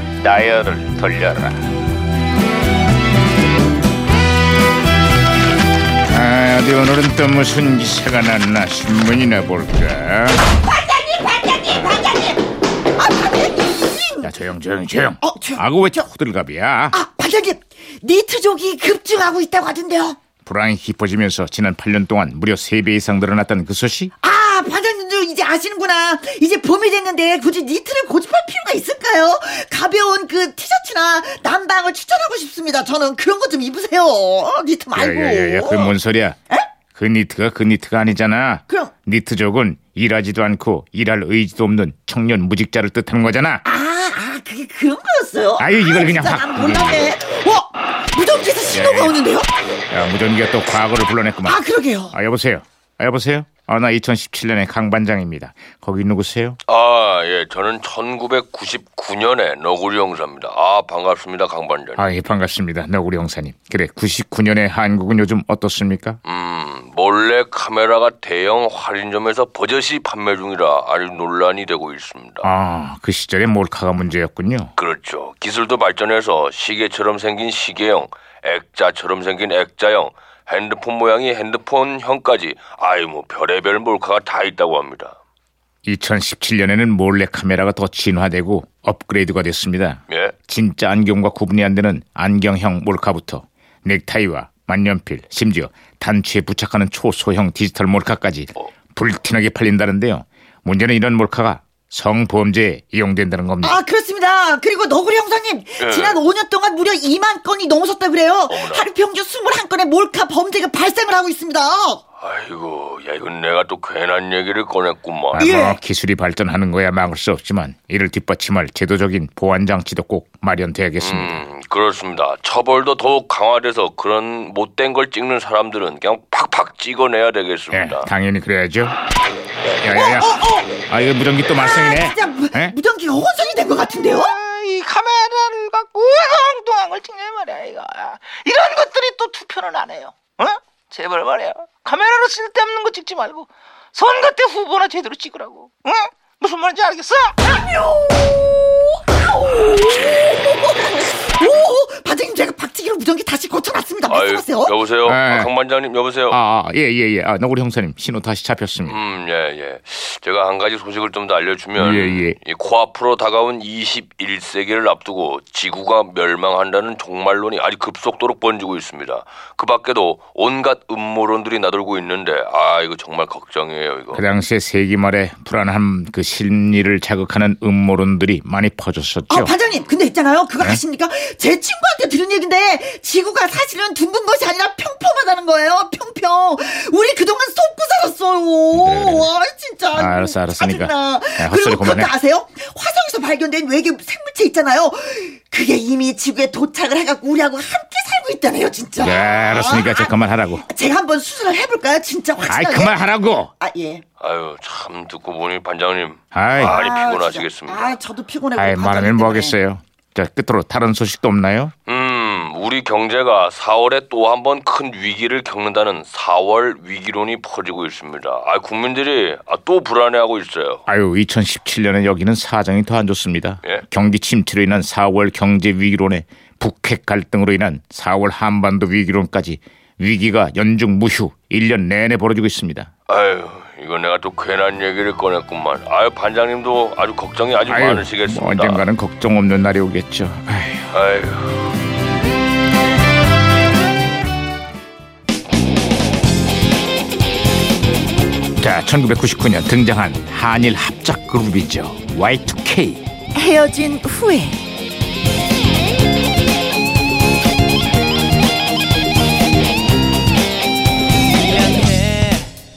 다이얼을 돌려라 아, 어디 오늘은 또 무슨 기사가 났나 신문이나 볼까 반장님, 반장님! 아, 반장님! 야 조용 조용 조용 어, 조용. 아그 왜 호들갑이야 아, 반장님! 니트족이 급증하고 있다고 하던데요. 불황이 깊어지면서 지난 8년 동안 무려 3배 이상 늘어났다는 그 소식 아, 반장님도 이제 아시는구나. 이제 봄이 됐는데 굳이 니트를 고집할 필요가 있을까요? 가벼운 그 티셔츠나 난방을 추천하고 싶습니다. 저는 그런 거 좀 입으세요. 어, 니트 예, 말고. 야야야야 그게 뭔 소리야 그 니트가 그 니트가 아니잖아 그럼. 니트족은 일하지도 않고 일할 의지도 없는 청년 무직자를 뜻하는 거잖아 아, 아, 그게 그런 거였어요? 아유, 이걸 그냥 진짜 확. 난 몰랐네. 어? 무전기에서 신호가 예, 예. 오는데요? 야, 무전기가 또 과거를 불러냈구만. 아, 그러게요. 아, 여보세요. 아, 여보세요. 아, 나 2017년의 강 반장입니다. 거기 누구세요? 아, 예, 저는 1999년에 너구리 형사입니다. 아, 반갑습니다, 강반장. 아, 예, 반갑습니다. 너구리 형사님. 그래, 99년의 한국은 요즘 어떻습니까? 음, 몰래 카메라가 대형 할인점에서 버젓이 판매 중이라 아주 논란이 되고 있습니다. 아, 그 시절의 몰카가 문제였군요. 그렇죠. 기술도 발전해서 시계처럼 생긴 시계형, 액자처럼 생긴 액자형, 핸드폰 모양이 핸드폰형까지 아이 뭐 별의별 몰카가 다 있다고 합니다. 2017년에는 몰래 카메라가 더 진화되고 업그레이드가 됐습니다. 예? 진짜 안경과 구분이 안 되는 안경형 몰카부터 넥타이와 만년필, 심지어 단추에 부착하는 초소형 디지털 몰카까지 불티나게 팔린다는데요. 문제는 이런 몰카가 성범죄에 이용된다는 겁니다. 아 그렇습니다. 그리고 너구리 형사님 예. 지난 5년 동안 무려 2만 건이 넘어섰다 그래요. 하루 평균 21건의 몰카 범죄가 발생을 하고 있습니다. 어, 아이고, 야, 이건 내가 또 괜한 얘기를 꺼냈구만. 아, 뭐 예. 기술이 발전하는 거야 막을 수 없지만 이를 뒷받침할 제도적인 보안 장치도 꼭 마련돼야겠습니다. 음, 그렇습니다. 처벌도 더욱 강화돼서 그런 못된 걸 찍는 사람들은 그냥 팍팍 찍어내야 예, 되겠습니다. 당연히 그래야죠. 야야야, 어, 어. 아 이거 무전기 또 아, 말썽이네. 진짜 무, 예? 전기가 혼선이 된 것 같은데요? 아, 이 카메라를 갖고 우왕좌왕을 찍냐 말이야 이거 이런 것들이 또 투표는 안 해요 어? 제발 말이야 카메라로 쓸데없는 거 찍지 말고 선거때 후보나 제대로 찍으라고 응? 무슨 말인지 알겠어? 오, 반장님 제가 박치기로 무전기 다시 고쳐놨습니다. 아유, 말씀하세요. 여보세요, 예. 아, 강반장님 여보세요. 아, 아, 예, 예, 예. 아, 너구리 형사님 신호 다시 잡혔습니다. 음, 예, 예. 제가 한 가지 소식을 좀 더 알려주면, 예, 예. 이 코앞으로 다가온 21세기를 앞두고 지구가 멸망한다는 종말론이 아주 급속도로 번지고 있습니다. 그 밖에도 온갖 음모론들이 나돌고 있는데, 아, 이거 정말 걱정이에요, 이거. 그 당시에 세기 말에 불안함 그 심리를 자극하는 음모론들이 많이 퍼졌었죠. 네. 아, 반장님, 근데 있잖아요. 그거 아십니까? 제 친구한테 들은 얘긴데, 지구가 사실은 둥근 것이 아니라 평평하다는 거예요. 평평. 우리 그동안 쏟고 살았어요. 그래, 그래. 와, 진짜. 아, 알았어, 알았으니까. 짜증나. 야, 헛소리 그리고 그것도 그만해. 아세요? 화성에서 발견된 외계 생물체 있잖아요. 그게 이미 지구에 도착을 해갖고 우리하고 함께 살고 있다네요, 진짜. 예, 알았으니까 제 그만하라고. 제가 한번 수술을 해볼까요? 진짜 아이 확실하게. 그만하라고. 아, 예. 아유, 참 듣고 보니 반장님, 아이. 많이 아, 피곤하시겠습니다. 진짜. 아, 저도 피곤해. 아이 말하면 뭐하겠어요. 자 끝으로 다른 소식도 없나요? 음, 우리 경제가 4월에 또 한 번 큰 위기를 겪는다는 4월 위기론이 퍼지고 있습니다. 아, 국민들이 아, 또 불안해하고 있어요. 아유 2017년에 여기는 사정이 더 안 좋습니다. 예. 경기 침체로 인한 4월 경제 위기론에 북핵 갈등으로 인한 4월 한반도 위기론까지 위기가 연중 무휴 1년 내내 벌어지고 있습니다. 아유, 이거 내가 또 괜한 얘기를 꺼냈구만. 아유, 반장님도 아주 걱정이 아주 아유 많으시겠습니다. 뭐 언젠가는 걱정 없는 날이 오겠죠. 아유. 아유. 자, 1999년 등장한 한일 합작 그룹이죠. Y2K. 헤어진 후에.